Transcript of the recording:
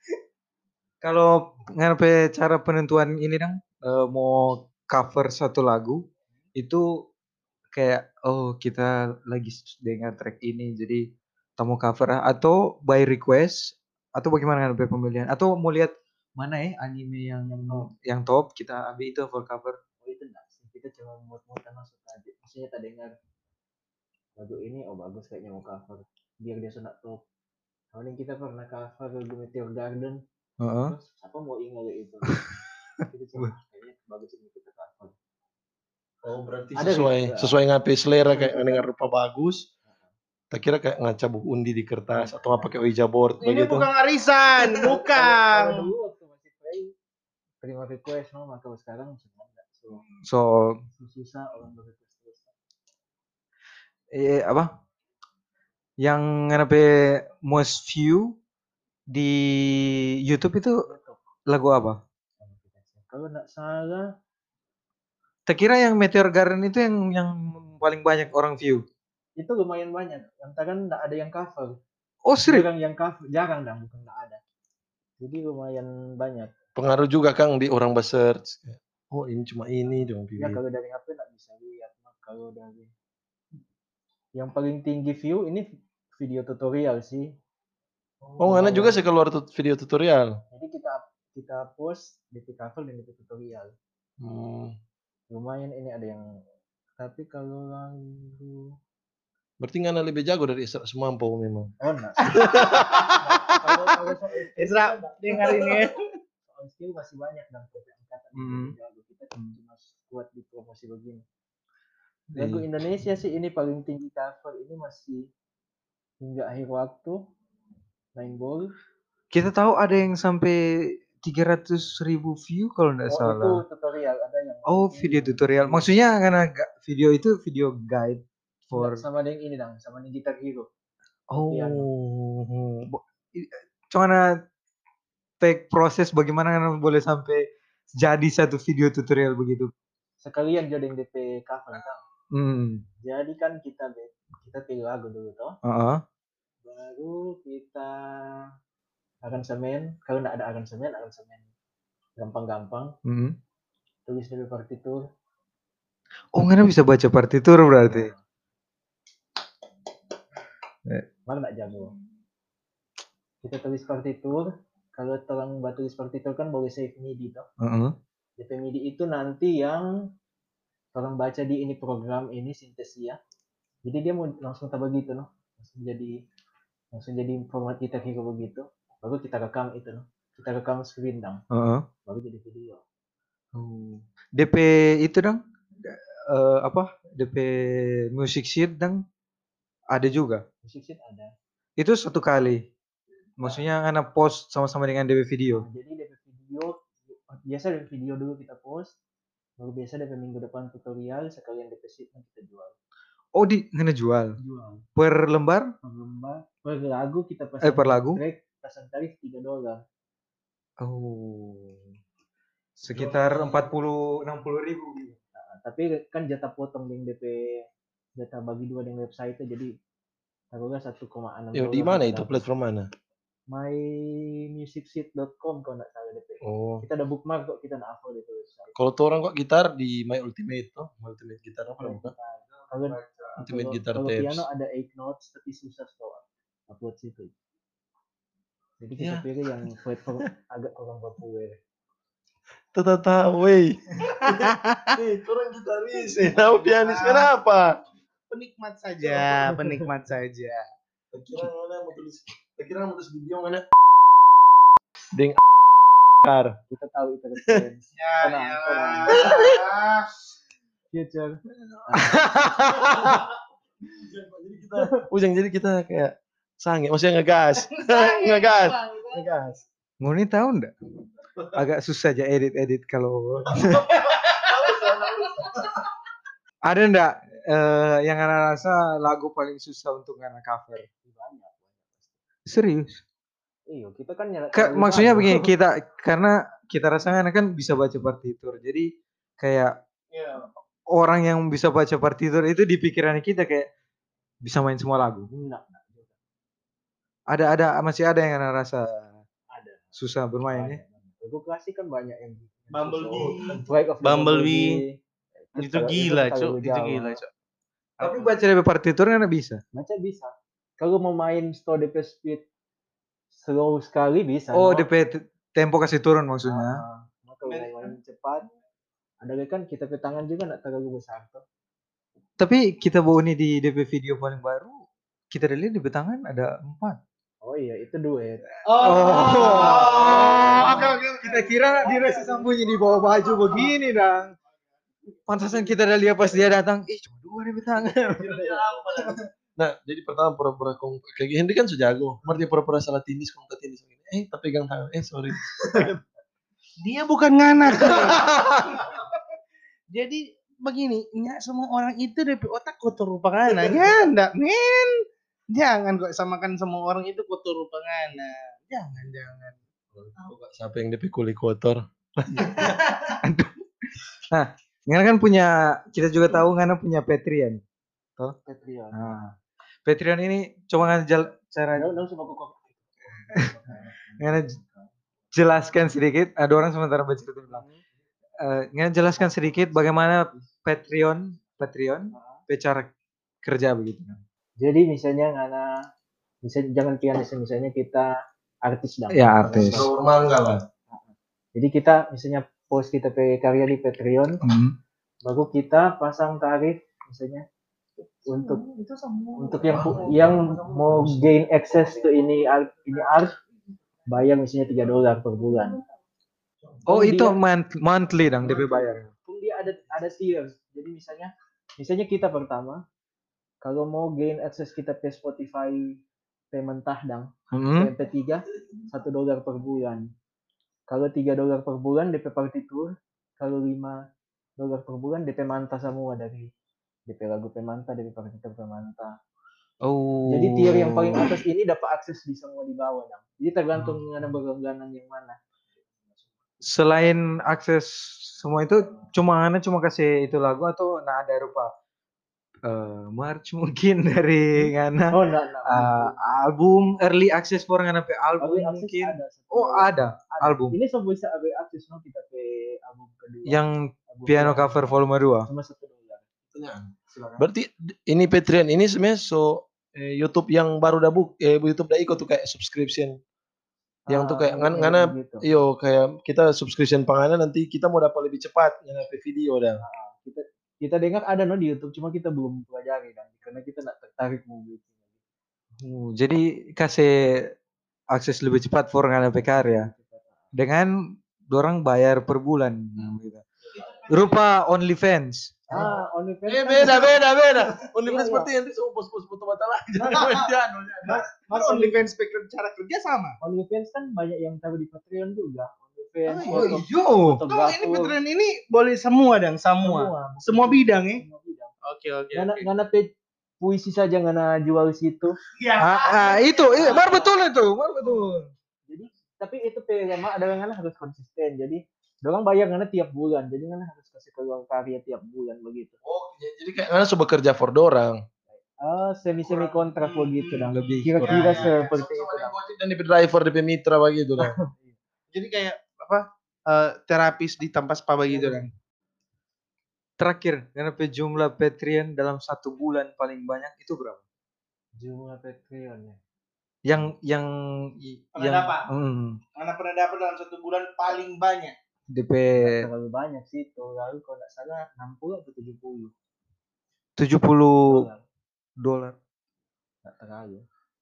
Kalau ngapain cara penentuan ini dong eh, mau cover satu lagu itu kayak oh kita lagi dengar track ini jadi kita mau cover ah, atau by request atau bagaimana kan pemilihan atau mau lihat mana ya anime yang yang, yang top kita ambil itu for cover? Oh itu enggak sih. Kita cuma muat-muatan masuk aja. Maksudnya tak dengar lagu ini oh bagus kayaknya mau cover. Biar dia sudah top Paling kita pernah cover lagu Meteor Garden. Heeh. terus siapa mau ingat itu kita cuma "Ah, kayaknya bagus ini kita cover. Oh berarti Ada sesuai juga. sesuai ngapain selera kayak mendengar rupa bagus. Tak kira kayak ngacabuk undi di kertas atau nggak pakai Ouija board Ini begitu. bukan arisan, bukan. terima request no maka sekarang sudah enggak so so susah orang berequest terus eh, apa yang ngapain most view di YouTube itu lagu apa? kalau enggak salah Tak kira yang Meteor Garden itu yang yang paling banyak orang view. Itu lumayan banyak lantaran enggak ada yang cover Oh serius? jarang yang cover jarang dah bukan enggak ada jadi lumayan banyak Pengaruh juga Kang di orang search. Oh ini cuma ini dong ya view. kalau dari HP enggak bisa lihat kalau dari yang paling tinggi view ini video tutorial sih Oh ngana juga sih keluar tut- video tutorial. jadi kita kita post DP cover dan DP tutorial Hmm. lumayan ini ada yang tapi kalau lagu Berarti ngana lebih jago dari Isra Semampo memang. oh skill Isra, enggak. dengar ini ya. soal skill masih banyak dan angkatan Hmm. yang jago kita cuma kuat di promosi begini lagu Iya. Indonesia sih ini paling tinggi cover ini masih hingga akhir waktu main ball Kita tahu ada yang sampai 300 ribu view kalau nggak oh itu salah. tutorial ada yang Oh video tutorial. Maksudnya karena video itu video guide for. sama yang ini dong sama yang gitar hero Oh. piano. Cuman take proses bagaimana kan boleh sampai jadi satu video tutorial begitu. sekalian jadi DP cover kan Hmm. jadi kan kita kita pilih lagu dulu toh Heeh. baru kita aransemen kalau nggak ada aransemen aransemen gampang-gampang Hmm. tulis dari partitur Oh, nggak bisa baca partitur berarti. Malah nggak jago? Kita tulis partitur. Kalau orang buat tulis partitur kan boleh save MIDI toh. Heeh. DP MIDI itu nanti yang orang baca di ini program ini Synthesia jadi dia mau langsung tak begitu noh. Langsung jadi langsung jadi format kita hero begitu baru kita rekam itu noh. Kita rekam screen dong. Heeh. baru jadi video. Oh. DP itu dong? Eh, apa? DP music sheet dong ada juga. sheet ada Itu satu kali. Maksudnya karena post sama-sama dengan DP video. Nah, jadi DP video biasa DP video dulu kita post baru biasa DP minggu depan tutorial sekalian DP sheetnya kita jual Oh, di ngena jual jual per lembar? per lembar per lagu kita pasang Eh, per lagu? track pasang tarif 3 dolar Oh. Sekitar 40 60 ribu. Nah, tapi kan jatah potong yang DP jatah bagi dua dengan website jadi taruhlah 1,6 Yo, dolar di mana itu platform mana? mymusicseat.com kalau nggak salah DP Oh. kita ada bookmark kok kita nggak hafal DP website Kalau tuh orang kok gitar di My Ultimate tuh, My Ultimate Gitar apa Kalau bukan? kalau Ultimate kalau Tapes. piano ada 8 notes tapi susah store upload situ jadi kita Ya. pilih yang platform agak kurang populer Tata tahu, weh. Nih, orang gitaris, eh, tahu pianis kenapa? Penikmat saja, penikmat saja. Kira mana mau tulis, kira mau tulis video mana? Deng kar. kita tahu itu referensi Ya, tenang. future jadi kita, ujang jadi kita kayak sange, maksudnya ngegas, ngegas, ngegas. Ngoni tahu ndak? Agak susah aja edit-edit kalau ada ndak eh, yang anda rasa lagu paling susah untuk anda cover? banyak Serius? iya kita kan nyala Ka- maksudnya begini kita karena kita rasakan kan bisa baca partitur. Jadi kayak orang yang bisa baca partitur itu di pikiran kita kayak bisa main semua lagu. Enggak, enggak. Ada ada masih ada yang rasa Ada. susah bermain ya. Lagu klasik kan banyak yang Bumblebee. Bumblebee. Bumblebee. Itu gila, Cok. Itu gila, Cok. Tapi baca dari partitur kan bisa. Baca bisa. Kalau mau main slow DP speed slow sekali bisa. Oh, no? DP te- tempo kasih turun maksudnya. Ah, nah, kalau mau main cepat ada kan kita ke tangan juga nggak terlalu besar tuh. Tapi kita bawa ini di DP video paling baru, kita lihat di tangan ada empat. Oh iya itu duet. Oke, oke. Kita kira dia rasa sambunyi di bawah baju begini dong. Pantasan kita udah lihat pas dia datang, ih cuma dua di tangan. Nah, jadi pertama pura-pura kong kayak gini Henry kan sejago. Kemarin dia pura-pura salah tindis kong ke tindis. Eh, tapi pegang tangan. Eh, sorry. Dia bukan nganak. Jadi begini, nggak semua orang itu dari otak kotor rupa ngana. Ya, enggak, men. Jangan kok samakan semua orang itu kotor rupa ngana. Jangan, jangan. Siapa yang DP kulit kotor? Ngana kan punya, kita juga tahu Ngana punya Patreon. Patreon. Nah, Patreon ini coba Ngana jel- cara kok. Ngana jelaskan sedikit. Ada orang sementara baca itu bilang. Eh, Ngana jelaskan sedikit bagaimana Patreon, Patreon, cara kerja begitu. Jadi misalnya ngana misalnya jangan pianis misalnya kita artis dah. Ya artis. Mangga lah. Jadi kita misalnya post kita pe karya di Patreon, Hmm. baru kita pasang tarif misalnya untuk untuk yang pu- yang mau gain access ke ini art ini art bayar misalnya 3 dolar per bulan. Oh itu month- monthly dong DP bayar. Pun dia ada ada tier. Jadi misalnya misalnya kita pertama kalau mau gain access kita ke Spotify payment tahdang Hmm. MP3 1 dolar per bulan. Kalau 3 dolar per bulan DP partitur, kalau 5 dolar per bulan DP manta semua dari DP lagu pemanta, DP partitur pemanta. Oh. Jadi tier yang paling atas ini dapat akses di semua di bawah dong. Jadi tergantung ada berlangganan yang mana. selain akses semua itu cuma cuma kasih itu lagu atau nah ada rupa eh merch mungkin dari Ngana Oh, enggak, enggak. eh, album early access for Ngana pe album Early mungkin. ada. Oh ada Ada. album Ini semua bisa early access no kita ke album kedua. yang Album piano kedua. cover volume 2. cuma satu dolar. Silakan. Berarti ini Patreon ini sebenarnya so eh, YouTube yang baru dah buk eh YouTube dah ikut tuh kayak subscription. Yang tuh kayak ngan ngana gitu. iyo kayak kita subscription panganan nanti kita mau dapat lebih cepat dapat video dah. kita kita dengar ada no di YouTube cuma kita belum pelajari kan karena kita nggak tertarik mau bikin. Oh, jadi kasih akses lebih cepat for Ngana pe karya dengan dorang bayar per bulan gitu. Rupa OnlyFans. Ah, OnlyFans. Eh kan beda beda beda. OnlyFans Iya, seperti yang semua pos-pos foto mata lah. Kan OnlyFans speaker cara kerja sama. OnlyFans kan banyak yang taruh di Patreon juga. OnlyFans, Oh, foto, iyo. Tuh, fotografer, ini Patreon ini boleh semua dong, semua. Semua bidang ya. Semua bidang. Oke, oke. Ngana ngana pe puisi saja ngana jual situ. Ya. Ah, ah, itu, iya, baru betul itu, baru betul. Jadi tapi itu pe lama ada ngana harus konsisten. Jadi Dorang bayar ngana tiap bulan, jadi ngana harus kasih keluar karya tiap bulan begitu. Oh, jadi kayak ngana sudah bekerja for dorang. Ah, semi semi kontrak begitu dah. Lebih Kira-kira kurang. seperti itu dah. Dan di driver di mitra begitu dah. Jadi kayak apa? eh, terapis di tempat spa begitu kan. Terakhir, karena jumlah Patreon dalam satu bulan paling banyak itu berapa? Jumlah Patreon ya. Yang yang Pernah yang dapat? hmm, Mana pernah dapat dalam satu bulan paling banyak? DP terlalu banyak sih itu. Lalu kalau nggak salah 60 atau 70 70 dolar. dolar. Nggak terlalu.